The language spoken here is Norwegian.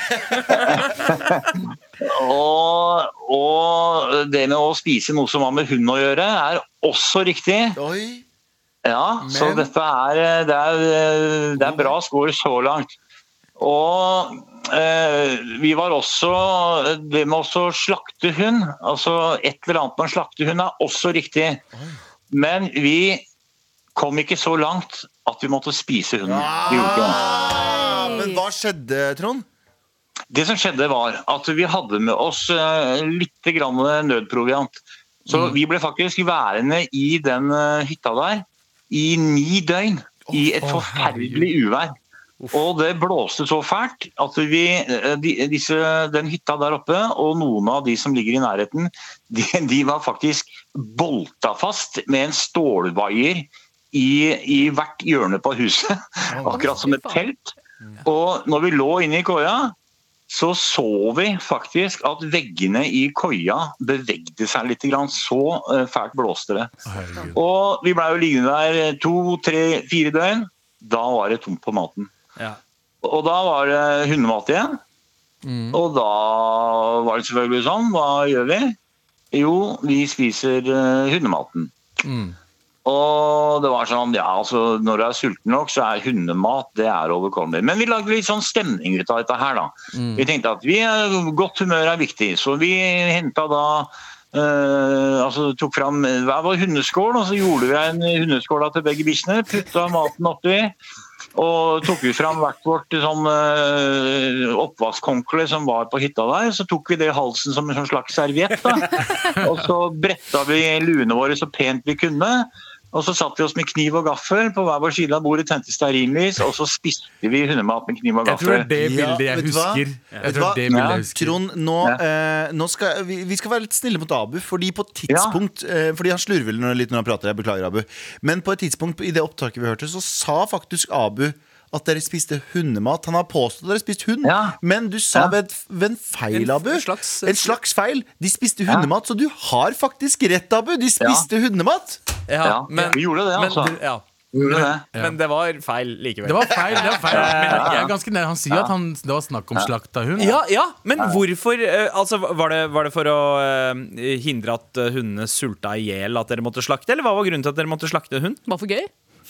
og, og det med å spise noe som har med hund å gjøre, er også riktig. Oi. Ja, så Men- dette er, det er, det er bra skår så langt. Og eh, vi var også Det med også slakte hund, altså et eller annet med å slakte hund, er også riktig. Men vi kom ikke så langt at vi måtte spise hunden. Vi gjorde ikke det. Ah, men hva skjedde, Trond? Det som skjedde var at vi hadde med oss eh, litt grann nødproviant. Så vi ble faktisk værende i den eh, hytta der i ni døgn i et forferdelig uvær. Og det blåste så fælt at vi, eh, de, disse, den hytta der oppe og noen av de som ligger i nærheten, de, de var faktisk bolta fast med en stålvaier i, i hvert hjørne på huset. Akkurat som et telt. Og når vi lå inne i koia, så så vi faktisk at veggene i koia bevegde seg litt. Grann. Så eh, fælt blåste det. Og vi blei jo liggende der eh, to, tre, fire døgn. Da var det tomt på maten. Ja. Og da var det hundemat igjen. Og da var det selvfølgelig sånn. Hva gjør vi? Jo, vi spiser eh, hundematen. Mm. Og det var sånn, ja, altså når du er sulten nok, så er hundemat det er overkommelig. Men vi lagde litt sånn stemning ut av dette her, da. Vi tenkte at vi, eh, godt humør er viktig, så vi henta da eh, altså tok fram hver vår hundeskål, og så gjorde vi en hundeskål til begge bikkjene. Putta maten oppi. Og tok vi fram hvert vårt sånn, eh, oppvaskhåndkle som var på hytta der. Så tok vi det i halsen som en sånn slags serviett. da. Og så bretta vi luene våre så pent vi kunne. Og så satt vi oss med kniv og gaffel på hver vår side av bordet, tente stearinlys, og så spiste vi hundemat med kniv og Jeg tror det gaffel. er det Ja, bildet jeg vet du hva? husker. Jeg Vet du tror hva? det er det bildet jeg husker. Trond, nå, eh, nå skal, vi, vi skal være litt snille mot Abu, fordi på et Ja. tidspunkt eh, Fordi han slurver når- litt når han prater. Jeg beklager, Abu. Men på et tidspunkt i det opptaket vi hørte, så sa faktisk Abu at dere spiste hundemat. Han har påstått at dere spiste hund, Ja. men du sa Ja. ved, ved en feil, En f- Abu. slags- en slags feil. De spiste hundemat, så du har faktisk rett, Abu. De spiste hundemat. Ja, vi gjorde det, altså. Men, ja. Gjorde det. men det var feil likevel. Det var feil. det var feil Men jeg er ganske nær. Han sier at han, det var snakk om slakta hund. ja, ja, men hvorfor eh, altså, var, det, var det for å eh, hindre at eh, hundene sulta i hjel at dere måtte slakte, eller hva var grunnen til at dere måtte slakte hund? Bare for gøy.